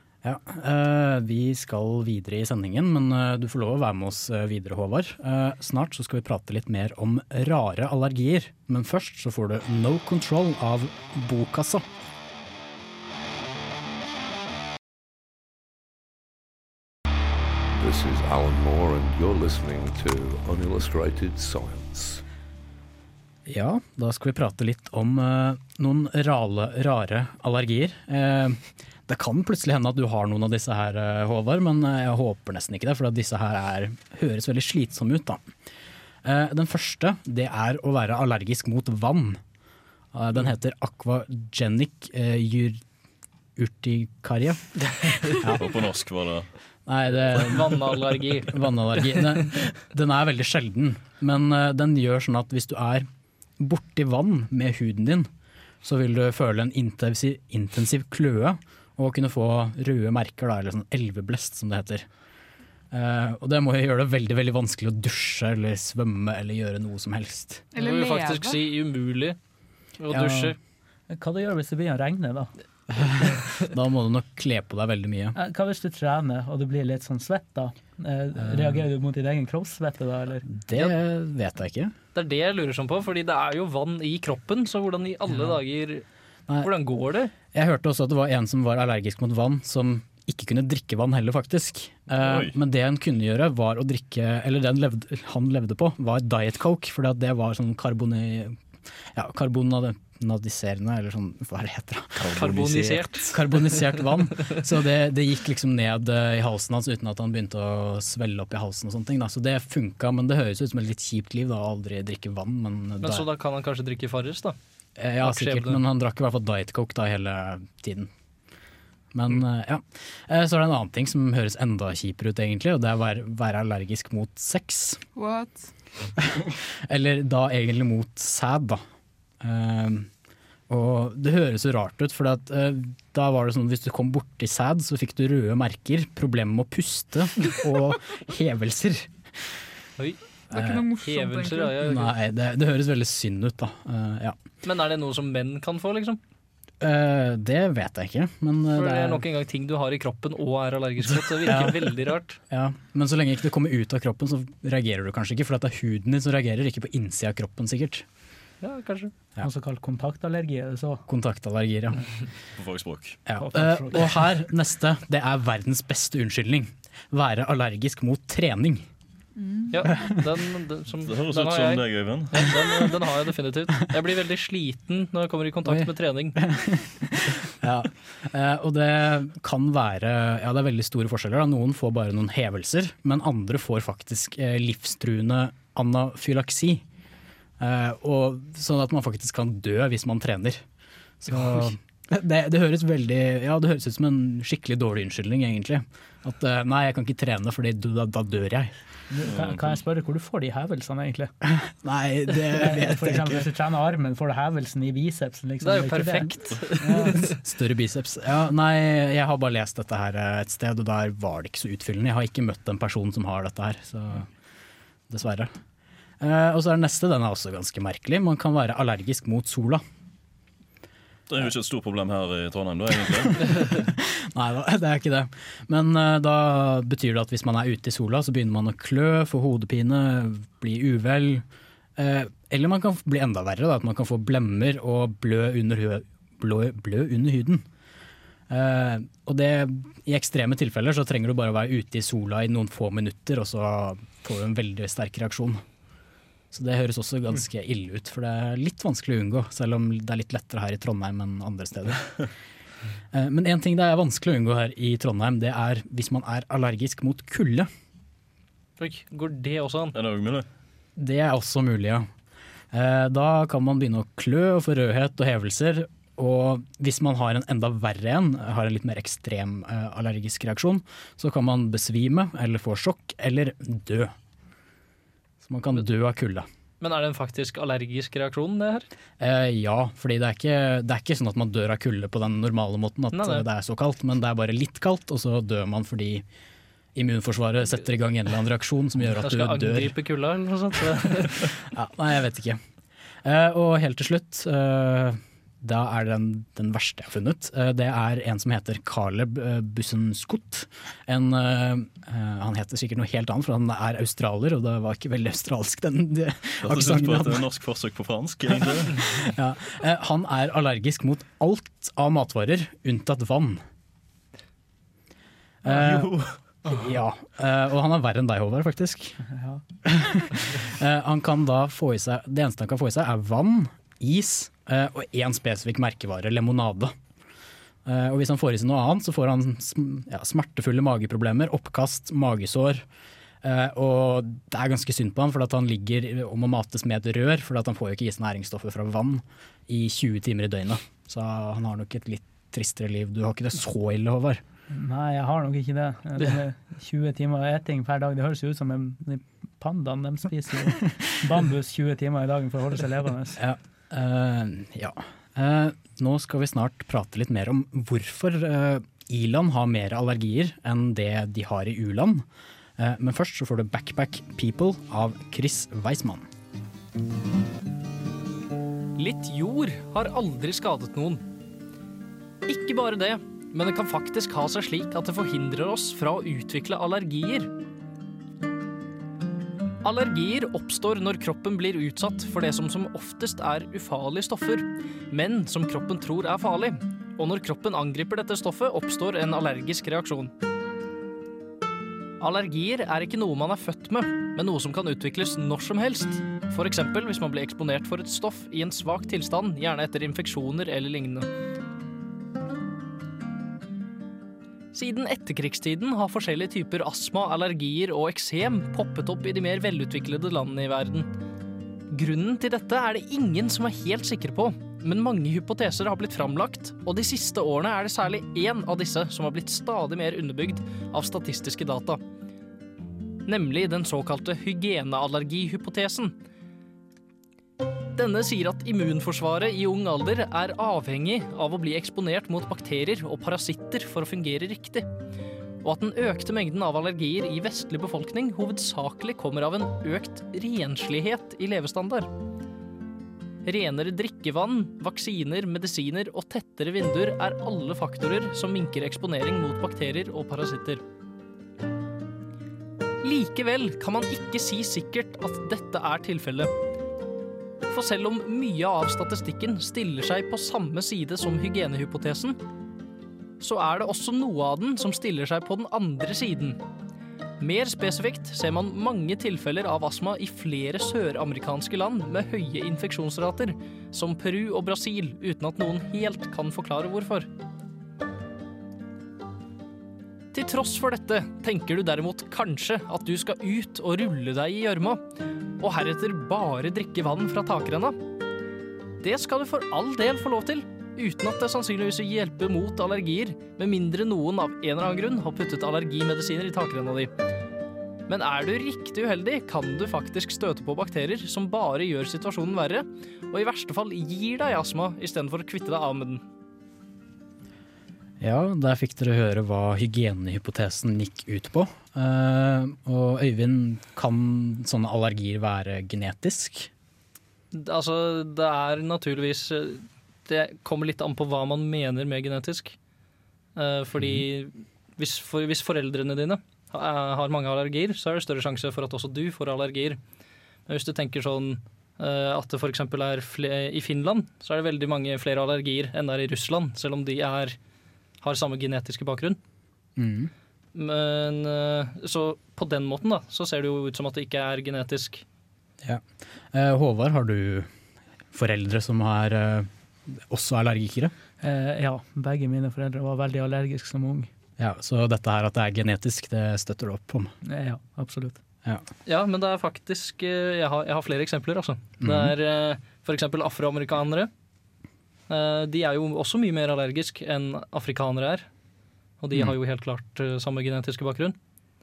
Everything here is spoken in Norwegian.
Ja, eh, Vi skal videre i sendingen, men eh, du får lov å være med oss eh, videre, Håvard. Eh, snart så skal vi prate litt mer om rare allergier, men først så får du No Control av Bokassa. This is Alan Moore, and you're listening to Unillustrated Science. Ja, da skal vi prate litt om eh, noen rale, rare allergier. Eh, det kan plutselig hende at du har noen av disse her, eh, Håvard, men eh, jeg håper nesten ikke det, for at disse her er, høres veldig slitsomme ut. da. Eh, den første det er å være allergisk mot vann. Eh, den heter aquagenic eh, ur urtikaria. På norsk var det Nei, det Vannallergi. Vannallergi. Den, den er veldig sjelden, men eh, den gjør sånn at hvis du er borti vann med huden din, så vil du føle en intensiv, intensiv kløe og kunne få røde merker, da, eller sånn elveblest som det heter. Uh, og det må jo gjøre det veldig veldig vanskelig å dusje eller svømme eller gjøre noe som helst. Det må jo faktisk si umulig å Ja. dusje. Hva det gjør hvis det begynner å regne, da? Da må du nok kle på deg veldig mye. Hva hvis du trener og du blir litt sånn svett, da? Eh, Reagerer du mot din egen kroppssvette da, eller? Det vet jeg ikke. Det er det jeg lurer sånn på, fordi det er jo vann i kroppen, så hvordan i alle dager Nei. Hvordan går det? Jeg hørte også at det var en som var allergisk mot vann, som ikke kunne drikke vann heller, faktisk. Eh, Oi. men det han kunne gjøre, var å drikke Eller det han levde, han levde på, var Diet Coke, for det var sånn karboni... Ja, karbonadiserende, eller sånn, hva heter det? Karbonisert. Karbonisert vann. Så det, det gikk liksom ned eh, i halsen hans uten at han begynte å svelle opp i halsen og sånne ting. Da. Så det funka, men det høres ut som et litt kjipt liv da, å aldri drikke vann. Men, Men så da kan han kanskje drikke Farris, da? Eh, Ja, sikkert, men han drakk i hvert fall Diet Coke da hele tiden. Men mm. ja. Eh, Så er det en annen ting som høres enda kjipere ut, egentlig, og det er å være, være allergisk mot sex. What? Eller da egentlig mot sæd, da. Eh, Og det høres jo rart ut, for at, eh, da var det sånn hvis du kom borti sæd, så fikk du røde merker, problemer med å puste og hevelser. Oi. Det er ikke noe morsomt, Hevelser, egentlig. ja. Nei, det, det høres veldig synd ut, da. Eh, ja. Men er det noe som menn kan få, liksom? Uh, det vet jeg ikke, men uh, For det det er er nok en gang ting du har i kroppen og er allergisk mot. Det virker Ja. veldig rart. ja. Men så lenge ikke det kommer ut av kroppen, så reagerer du kanskje ikke. For det er huden din som reagerer, ikke på innsida av kroppen, sikkert. Ja, kanskje. Ja. Også kalt kontaktallergi, er det så? Kontaktallergier, ja. På fagspråk. ja. Uh, og her, neste, det er verdens beste unnskyldning. Være allergisk mot trening. Ja, den, den, som, Det høres den ut som jeg. deg, Øyvind. Ja, den, den har jeg definitivt. Jeg blir veldig sliten når jeg kommer i kontakt Oi. med trening. Ja. Eh, og det kan være Ja, det er veldig store forskjeller. Da. Noen får bare noen hevelser, men andre får faktisk eh, livstruende anafylaksi. Eh, og sånn at man faktisk kan dø hvis man trener. Så det, det høres veldig Ja, det høres ut som en skikkelig dårlig unnskyldning, egentlig. At eh, nei, jeg kan ikke trene fordi da, da dør jeg. Kan, kan jeg spørre hvor du får de hevelsene, egentlig? Nei, det vet For jeg eksempel, hvis du trener armen, får du hevelsen i bicepsen? Liksom. Det er jo perfekt. perfekt. Større biceps. Ja, nei, jeg har bare lest dette her eh, et sted, og der var det ikke så utfyllende. Jeg har ikke møtt en person som har dette her, så dessverre. Eh, og så er det neste, den er også ganske merkelig. Man kan være allergisk mot sola. Det er jo ikke et stort problem her i Trondheim, da, egentlig. Nei da, det er ikke det. Men uh, da betyr det at hvis man er ute i sola, så begynner man å klø, få hodepine, bli uvel. Uh, eller man kan bli enda verre, da, at man kan få blemmer og blø under, blø, blø under huden. Uh, og det, I ekstreme tilfeller så trenger du bare å være ute i sola i noen få minutter, og så får du en veldig sterk reaksjon. Så det høres også ganske ille ut, for det er litt vanskelig å unngå, selv om det er litt lettere her i Trondheim enn andre steder. Eh, Men en ting det er vanskelig å unngå her i Trondheim, det er hvis man er allergisk mot kulde. Går det også an? Er det òg mulig? Det er også mulig, ja. Eh, Da kan man begynne å klø og få rødhet og hevelser. Og hvis man har en enda verre en, har en litt mer ekstrem eh, allergisk reaksjon, så kan man besvime eller få sjokk eller dø. Man kan dø av kulde. Men er det en faktisk allergisk reaksjon, det her? Eh, ja, fordi det er, ikke, det er ikke sånn at man dør av kulde på den normale måten, at Nei, nei. eh, det er så kaldt, men det er bare litt kaldt, og så dør man fordi immunforsvaret setter i gang en eller annen reaksjon som gjør at du skal dør. angripe kulda eller noe sånt? Ja, nei, jeg vet ikke. Eh, og helt til slutt, eh, da er den, den verste jeg har funnet. Eh, det er en som heter Caleb uh, Bussenskott. En, eh, eh, han heter sikkert noe helt annet, for han er australier, og det var ikke veldig australsk, den aksangen. Det er aksenten på et norsk forsøk på fransk. egentlig. ja. Eh, Han er allergisk mot alt av matvarer, unntatt vann. Eh, ja, eh, og han er verre enn deg, Håvard, faktisk. Eh, han kan da få i seg, Det eneste han kan få i seg, er vann, is eh, og én spesifikk merkevare, lemonade. Eh, og hvis han får i seg noe annet, så får han ja, smertefulle mageproblemer, oppkast, magesår. Eh, og det er ganske synd på han, for at han ligger og må mates med et rør, for at han får jo ikke i seg næringsstoffer fra vann i 20 timer i døgnet. Så han har nok et litt tristere liv. Du har ikke det så ille, Håvard. Nei, jeg har nok ikke det. Det er 20 timer eting per dag, det høres jo ut som en de de spiser bambus 20 timer i dagen for å holde seg levende. Ja. Eh, ja. Uh, nå skal vi snart prate litt mer om hvorfor uh, i-land har mer allergier enn det de har i u-land. Uh, men først så får du Backpack People av Chris Weismann. Litt jord har aldri skadet noen. Ikke bare det, men det kan faktisk ha seg slik at det forhindrer oss fra å utvikle allergier. Allergier oppstår når kroppen blir utsatt for det som som oftest er ufarlige stoffer, men som kroppen tror er farlig. Og når kroppen angriper dette stoffet, oppstår en allergisk reaksjon. Allergier er ikke noe man er født med, men noe som kan utvikles når som helst. F.eks. hvis man blir eksponert for et stoff i en svak tilstand, gjerne etter infeksjoner eller lignende. Siden etterkrigstiden har forskjellige typer astma, allergier og eksem poppet opp i de mer velutviklede landene i verden. Grunnen til dette er det ingen som er helt sikre på, men mange hypoteser har blitt framlagt, og de siste årene er det særlig én av disse som har blitt stadig mer underbygd av statistiske data. Nemlig den såkalte hygieneallergihypotesen. Denne sier at immunforsvaret i ung alder er avhengig av å bli eksponert mot bakterier og parasitter for å fungere riktig, og at den økte mengden av allergier i vestlig befolkning hovedsakelig kommer av en økt renslighet i levestandard. Renere drikkevann, vaksiner, medisiner og tettere vinduer er alle faktorer som minker eksponering mot bakterier og parasitter. Likevel kan man ikke si sikkert at dette er tilfellet. For selv om mye av statistikken stiller seg på samme side som hygienehypotesen, så er det også noe av den som stiller seg på den andre siden. Mer spesifikt ser man mange tilfeller av astma i flere søramerikanske land med høye infeksjonsrater, som Peru og Brasil, uten at noen helt kan forklare hvorfor. Til tross for dette tenker du derimot kanskje at du skal ut og rulle deg i gjørma, og heretter bare drikke vann fra takrenna. Det skal du for all del få lov til, uten at det sannsynligvis vil hjelpe mot allergier, med mindre noen av en eller annen grunn har puttet allergimedisiner i takrenna di. Men er du riktig uheldig, kan du faktisk støte på bakterier som bare gjør situasjonen verre, og i verste fall gir deg astma istedenfor å kvitte deg av med den. Ja, der fikk dere høre hva hygienehypotesen gikk ut på. Uh, og Øyvind, kan sånne allergier være genetisk? Altså, det er naturligvis Det kommer litt an på hva man mener med genetisk. Uh, fordi hvis, for, hvis foreldrene dine har mange allergier, så er det større sjanse for at også du får allergier. Men hvis du tenker sånn uh, at det f.eks. er i Finland, så er det veldig mange flere allergier enn det er i Russland, selv om de er, har samme genetiske bakgrunn. Mm. Men eh, Så på den måten da, så ser det jo ut som at det ikke er genetisk. Ja. Eh, Håvard, har du foreldre som er eh, også allergikere? Eh, ja, begge mine foreldre var veldig allergiske som ung. Ja, Så dette her at det er genetisk, det støtter du opp om? Ja, absolutt. Ja. Ja, men det er faktisk Jeg har, jeg har flere eksempler, altså. Det Mhm. er f.eks. afroamerikanere. Eh, De er jo også mye mer allergisk enn afrikanere er. Og de mm. har jo helt klart eh, samme genetiske bakgrunn.